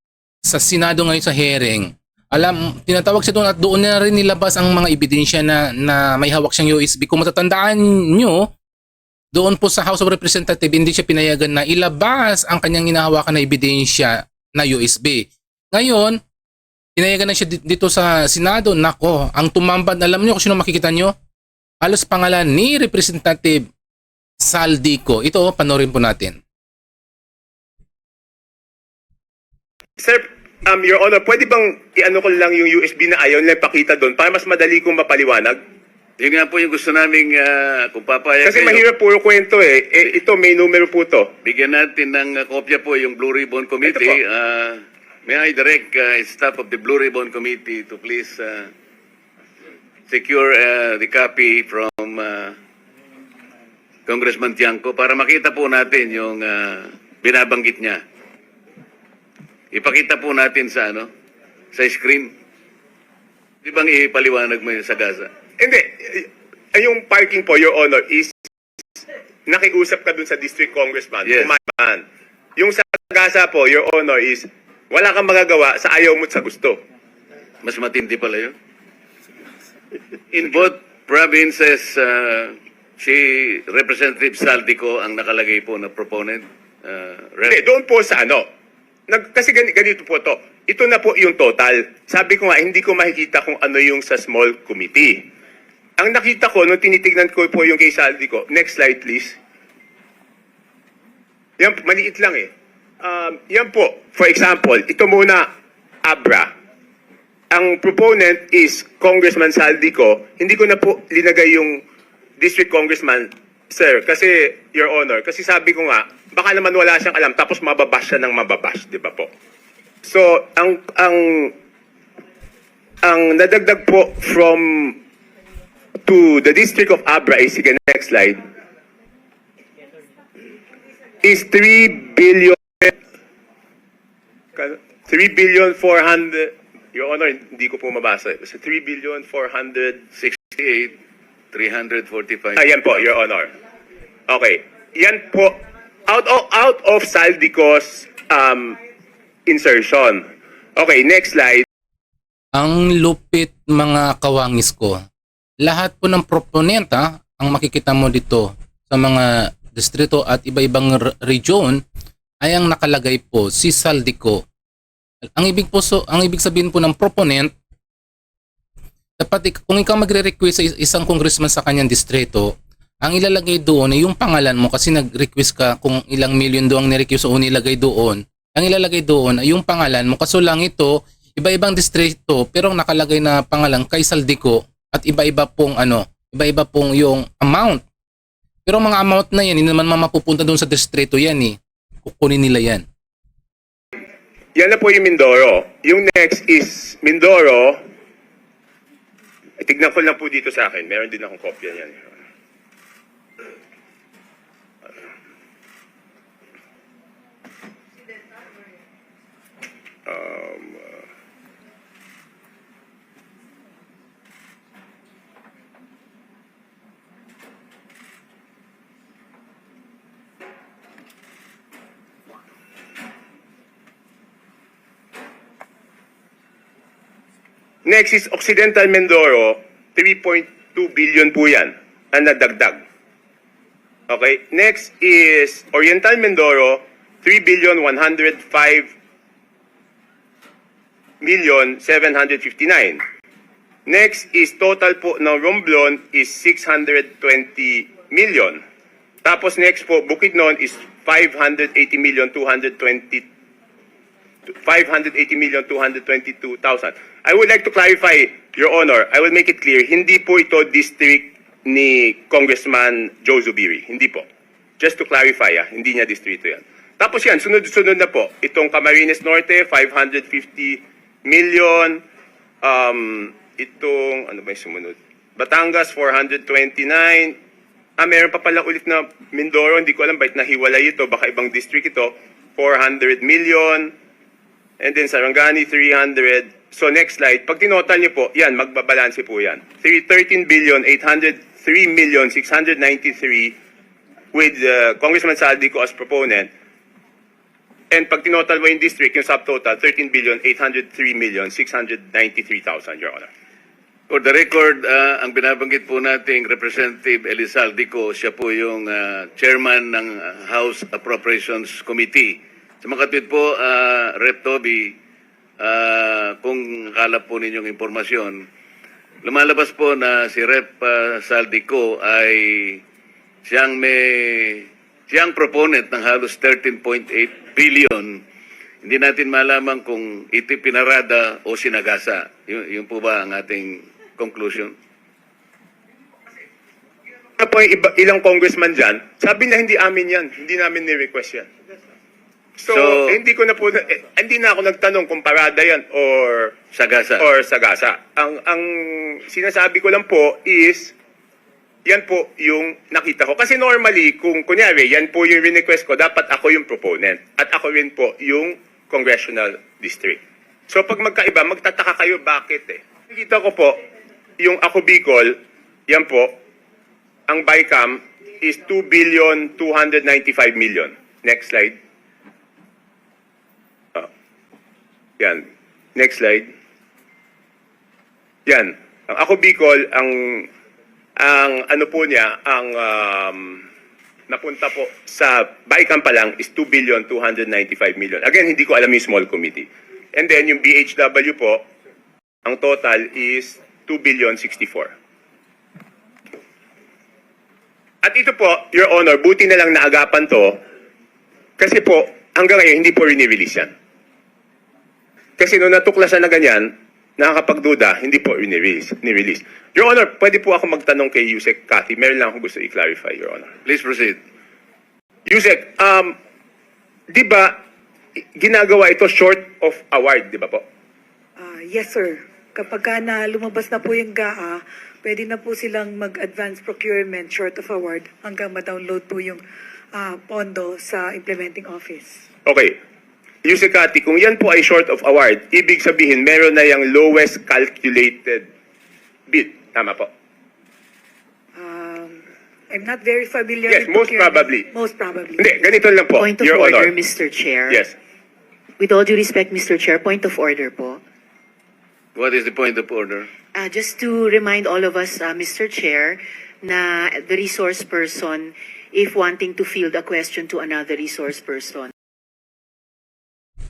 sa Senado ngayon sa hearing alam, tinatawag siya doon at doon na rin nilabas ang mga ebidensya na, na may hawak siyang USB. Kung matatandaan nyo, doon po sa House of Representatives, hindi siya pinayagan na ilabas ang kanyang inahawakan na ebidensya na USB. Ngayon, pinayagan na siya di- dito sa Senado. Nako, ang tumambad, alam nyo kung sino makikita nyo? Halos pangalan ni Representative Saldico. Ito, panorin po natin. Sir, um, Your Honor, pwede bang i-ano ko lang yung USB na ayaw nila pakita doon para mas madali kong mapaliwanag? Yun nga po yung gusto naming uh, kung papayag Kasi kayo, mahirap puro kwento eh. eh. Ito, may numero po to. Bigyan natin ng uh, kopya po yung Blue Ribbon Committee. Ito. Uh, may I direct uh, staff of the Blue Ribbon Committee to please uh, secure uh, the copy from uh, Congressman Tiangco para makita po natin yung uh, binabanggit niya. Ipakita po natin sa ano, sa screen. Di bang ipaliwanag mo yun sa Gaza? Hindi. eh, Yung parking po, Your Honor, is nakiusap ka dun sa district congressman. Yes. Kumain. Yung sa Gasa po, Your Honor, is wala kang magagawa sa ayaw mo sa gusto. Mas matindi pala yun. In both provinces, uh, si Representative Saldico ang nakalagay po na proponent. Uh, Hindi, doon po sa ano. Nag, kasi gani- ganito po to. Ito na po yung total. Sabi ko nga, hindi ko makikita kung ano yung sa small committee. Ang nakita ko, nung tinitignan ko po yung kay Saldi ko, next slide please. Yan, maliit lang eh. Um, yan po, for example, ito muna, Abra. Ang proponent is Congressman Saldico. Hindi ko na po linagay yung district congressman, sir, kasi, your honor, kasi sabi ko nga, baka naman wala siyang alam, tapos mababash siya ng mababash, di ba po? So, ang, ang, ang nadagdag po from to the district of Abra, is, sige, next slide, is 3 billion 3 billion 400 Your Honor, hindi ko po mabasa. Sa 3 billion 400 68, 345. Ayan po, Your Honor. Okay. Yan po out of out of Saldico's um insertion. Okay, next slide. Ang lupit mga kawangis ko. Lahat po ng proponenta ang makikita mo dito sa mga distrito at iba-ibang region ay ang nakalagay po si Saldico. Ang ibig po so, ang ibig sabihin po ng proponent dapat kung ikaw magre-request sa is- isang congressman sa kanyang distrito, ang ilalagay doon ay yung pangalan mo kasi nag-request ka kung ilang million doon ang nirequest o nilagay doon. Ang ilalagay doon ay yung pangalan mo. Kaso lang ito, iba-ibang distrito pero ang nakalagay na pangalan kay Saldico at iba-iba pong ano, iba-iba pong yung amount. Pero mga amount na yan, hindi naman mapupunta doon sa distrito yan eh. Kukunin nila yan. Yan na po yung Mindoro. Yung next is Mindoro. Eh, Tignan ko lang po dito sa akin. Meron din akong kopya niyan. Next is Occidental Mindoro, 3.2 billion po yan ang nadagdag. Okay, next is Oriental Mindoro, 3 billion 105 million 759. Next is total po ng Romblon is 620 million. Tapos next po, Bukidnon is 580 million 220 580 million 222,000. I would like to clarify, Your Honor, I will make it clear, hindi po ito district ni Congressman Joe Zubiri. Hindi po. Just to clarify, ah, hindi niya distrito yan. Tapos yan, sunod-sunod na po. Itong Camarines Norte, 550 million. Um, itong, ano ba yung sumunod? Batangas 429. Ah, meron pa pala ulit na Mindoro, hindi ko alam bakit nahiwalay ito, baka ibang district ito. 400 million. And then Sarangani 300. So next slide, pag tinotal niyo po, yan, magbabalanse po yan. 3, 13 billion 803 million 693 with uh, Congressman Saldico as proponent. And pag tinotal mo yung district, yung subtotal, 13 billion 803 million 693,000, Your Honor. For the record, ah, ang binabanggit po nating Representative Elizaldico, siya po yung ah, chairman ng House Appropriations Committee. Sa mga katwid po, ah, Rep. Toby, ah, kung akala po ninyong impormasyon, lumalabas po na si Rep. ah, Saldico ay siyang may siyang proponent ng halos 13.8 billion. Hindi natin malaman kung ito pinarada o sinagasa. Yun, yun po ba ang ating conclusion? Ano po yung iba- ilang congressman dyan, sabi na hindi amin yan, hindi namin ni-request yan. So, So- eh, hindi ko na po, na- eh, hindi na ako nagtanong kung parada yan or Sagasa. or sagasa. Ang ang sinasabi ko lang po is yan po yung nakita ko. Kasi normally, kung kunyari, yan po yung request ko, dapat ako yung proponent. At ako rin po yung congressional district. So pag magkaiba, magtataka kayo bakit eh. Nakita ko po, yung ako Bicol, yan po, ang BICAM is 2 billion 295 million. Next slide. Ah. Yan. Next slide. Yan. Ang ako Bicol, ang ang ano po niya, ang um, napunta po sa BICAM pa lang is 2 billion 295 million. Again, hindi ko alam yung small committee. And then yung BHW po, ang total is 2 billion 64. At ito po, Your Honor, buti na lang naagapan to kasi po, hanggang ngayon, hindi po rinirelease yan. Kasi nung natuklasan na ganyan, nakakapagduda, hindi po rinirelease. nirelease. Your Honor, pwede po ako magtanong kay Yusek Cathy. Meron lang ako gusto i-clarify, Your Honor. Please proceed. Yusek, um, di ba, ginagawa ito short of award, di ba po? Ah, yes, sir. Kapag ka na lumabas na po yung GAA, pwede na po silang mag-advance procurement short of award hanggang ma-download po yung ah, pondo sa implementing office. Okay. Yusek Cathy, kung yan po ay short of award, ibig sabihin meron na yung lowest calculated bid. Tama po. Um, I'm not very familiar Yes, with most procurement. probably. Most probably. Hindi, ganito lang po, Point of Your order, Honor. Mr. Chair. Yes. With all due respect, Mr. Chair, point of order po. What is the point of order? Uh, just to remind all of us, uh, Mr. Chair, na the resource person, if wanting to field a question to another resource person,